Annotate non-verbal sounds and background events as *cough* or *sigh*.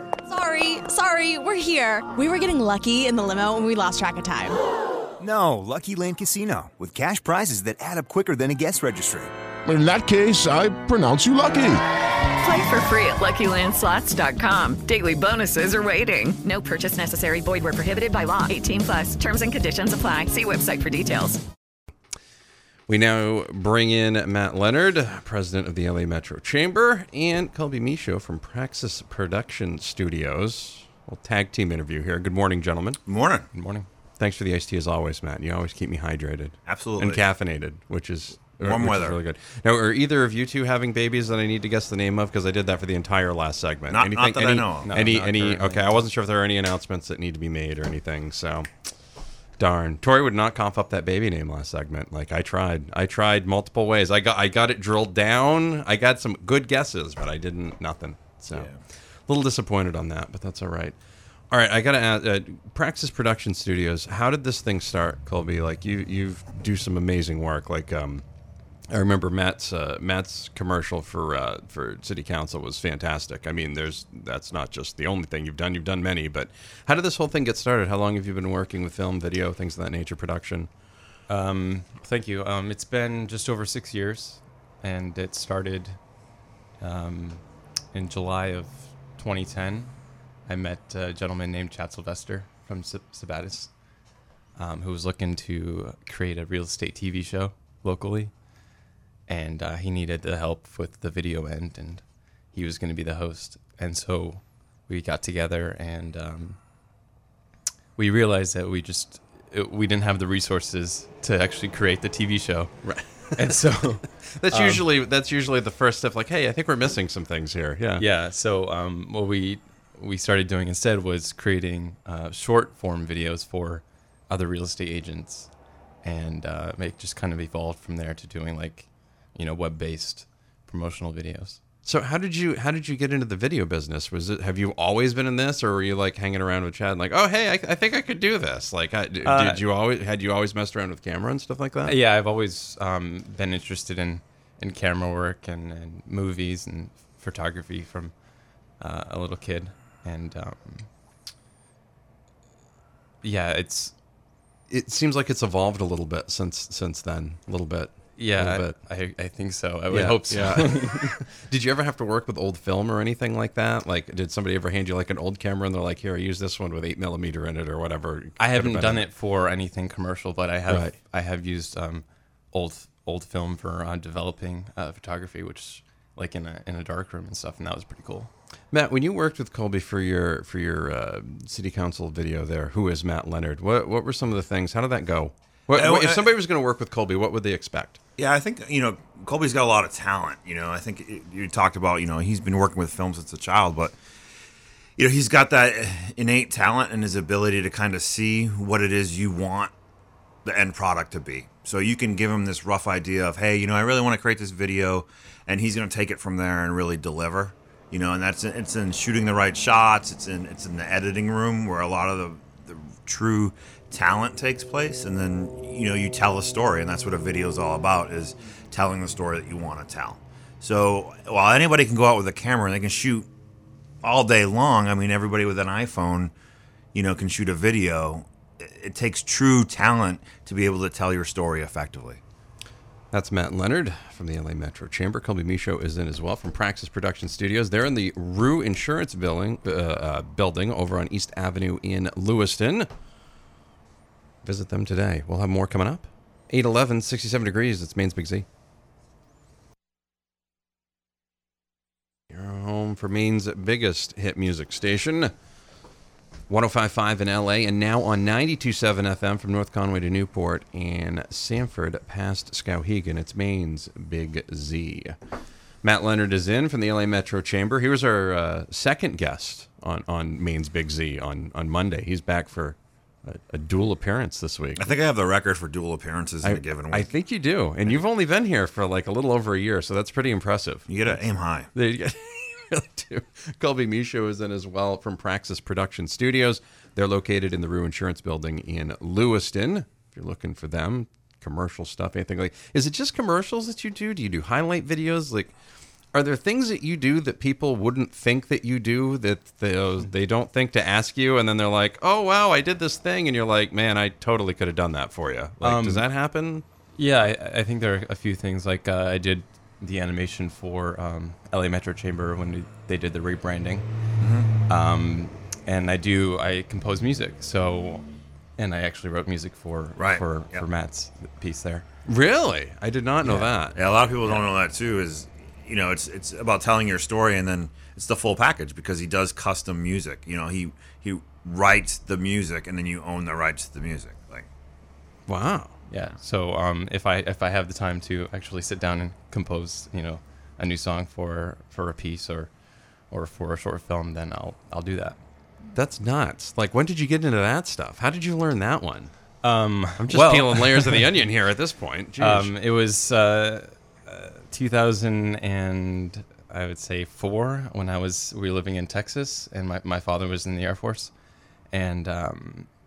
Sorry, sorry, we're here. We were getting lucky in the limo and we lost track of time. No, Lucky Land Casino, with cash prizes that add up quicker than a guest registry. In that case, I pronounce you lucky. Play for free at LuckyLandSlots.com. Daily bonuses are waiting. No purchase necessary. Void where prohibited by law. 18 plus. Terms and conditions apply. See website for details. We now bring in Matt Leonard, president of the LA Metro Chamber, and Colby Michaud from Praxis Production Studios. We'll tag team interview here. Good morning, gentlemen. Good morning. Good morning. Thanks for the iced tea as always, Matt. You always keep me hydrated. Absolutely. And caffeinated, which is Warm which weather. Is really good. Now, are either of you two having babies that I need to guess the name of? Because I did that for the entire last segment. Not- not that I know of. No, any, not any? currently. Okay, I wasn't sure if there are any announcements that need to be made or anything. So, darn, Tori would not cough up that baby name last segment. Like I tried, I tried multiple ways. I got, I got it drilled down. I got some good guesses, but I didn't. Nothing. So, a little disappointed on that, but that's all right. All right, I gotta ask. Uh, Praxis Production Studios. How did this thing start, Colby? Like you, you do some amazing work. Like, um, I remember Matt's uh, Matt's commercial for uh, for City Council was fantastic. I mean, there's that's not just the only thing you've done. You've done many, but how did this whole thing get started? How long have you been working with film, video, things of that nature, production? Um, thank you. Um, it's been just over six years, and it started um, in July of 2010. I met a gentleman named Chad Sylvester from Sab- Sabattus, um, who was looking to create a real estate TV show locally, and uh, he needed the help with the video end, and he was going to be the host. And so we got together and um, we realized that we just it, we didn't have the resources to actually create the TV show. Right. *laughs* And so *laughs* That's Um, usually that's usually the first step. Like, hey, I think we're missing some things here. Yeah. yeah, so um, what we we started doing instead was creating uh, short form videos for other real estate agents, and uh, make just kind of evolved from there to doing like you know web based promotional videos. So how did you how did you get into the video business? Was it have you always been in this, or were you like hanging around with Chad and like, oh hey, I, I think I could do this? Like, I, d- Uh, did you always had you always messed around with camera and stuff like that? Yeah, I've always um, been interested in, in camera work and, and movies and photography from uh, a little kid, and um, yeah, it's It seems like it's evolved a little bit since since then. A little bit. Yeah, bit. I, I think so. I would Yeah, hope so. yeah. *laughs* *laughs* did you ever have to work with old film or anything like that? Like, did somebody ever hand you like an old camera and they're like, "Here, use this one with eight millimeter in it or whatever"? I have haven't done it for anything commercial, but I have Right. I have used um, old old film for uh, developing uh, photography, which like in a in a dark room and stuff, and that was pretty cool. Matt, when you worked with Colby for your for your uh, city council video there, who is Matt Leonard? What what were some of the things? How did that go? What, Uh, if somebody was going to work with Colby, what would they expect? Yeah, I think you know Colby's got a lot of talent. You know, I think it, you talked about you know he's been working with film since a child, but you know he's got that innate talent and his ability to kind of see what it is you want the end product to be. So you can give him this rough idea of, hey, you know, I really want to create this video, and he's going to take it from there and really deliver. You know, and that's it's in shooting the right shots. It's in it's in the editing room where a lot of the, the true talent takes place, and then you know you tell a story, and that's what a video is all about: is telling the story that you want to tell. So while anybody can go out with a camera and they can shoot all day long, I mean, everybody with an iPhone, you know, can shoot a video. It, takes true talent to be able to tell your story effectively. That's Matt Leonard from the LA Metro Chamber. Colby Michaud is in as well from Praxis Production Studios. They're in the Rue Insurance building, uh, uh, building over on East Avenue in Lewiston. Visit them today. We'll have more coming up. 811, 67 degrees. It's Maine's Big Z. You're home for Maine's biggest hit music station. 1055 in LA and now on 927 FM from North Conway to Newport and Sanford past Skowhegan. It's Maine's Big Z. Matt Leonard is in from the LA Metro Chamber. He was our uh, second guest on, on Maine's Big Z on, on Monday. He's back for a, a dual appearance this week. I think I have the record for dual appearances in I, a given week. I think you do. And you've only been here for like a little over a year, so that's pretty impressive. you got to aim high. There you go. *laughs* Really do. Colby Michaud is in as well from Praxis Production Studios. They're located in the Rue Insurance Building in Lewiston. If you're looking for them, commercial stuff, anything like? Is it just commercials that you do? Do you do highlight videos? Like, are there things that you do that people wouldn't think that you do that they they don't think to ask you, and then they're like, "Oh wow, I did this thing," and you're like, "Man, I totally could have done that for you." Like, Um, does that happen? Yeah, I, I think there are a few things. Like uh, I did the animation for um, LA Metro Chamber when they did the rebranding, um, and I do I compose music. So, and I actually wrote music for Right, for yep. for Matt's piece there. Really? I did not know that. Yeah, a lot of people don't know that too. Is you know, it's it's about telling your story, and then it's the full package because he does custom music. You know, he he writes the music, and then you own the rights to the music. Like, Wow. Yeah. So um, if I if I have the time to actually sit down and compose, you know, a new song for for a piece or or for a short film, then I'll I'll do that. That's nuts. Like, when did you get into that stuff? How did you learn that one? Um, I'm just well, peeling layers of the *laughs* onion here at this point. Jeez. Um, it was uh, uh, 2000 and I would say four when I was we were living in Texas and my, my father was in the Air Force. And um,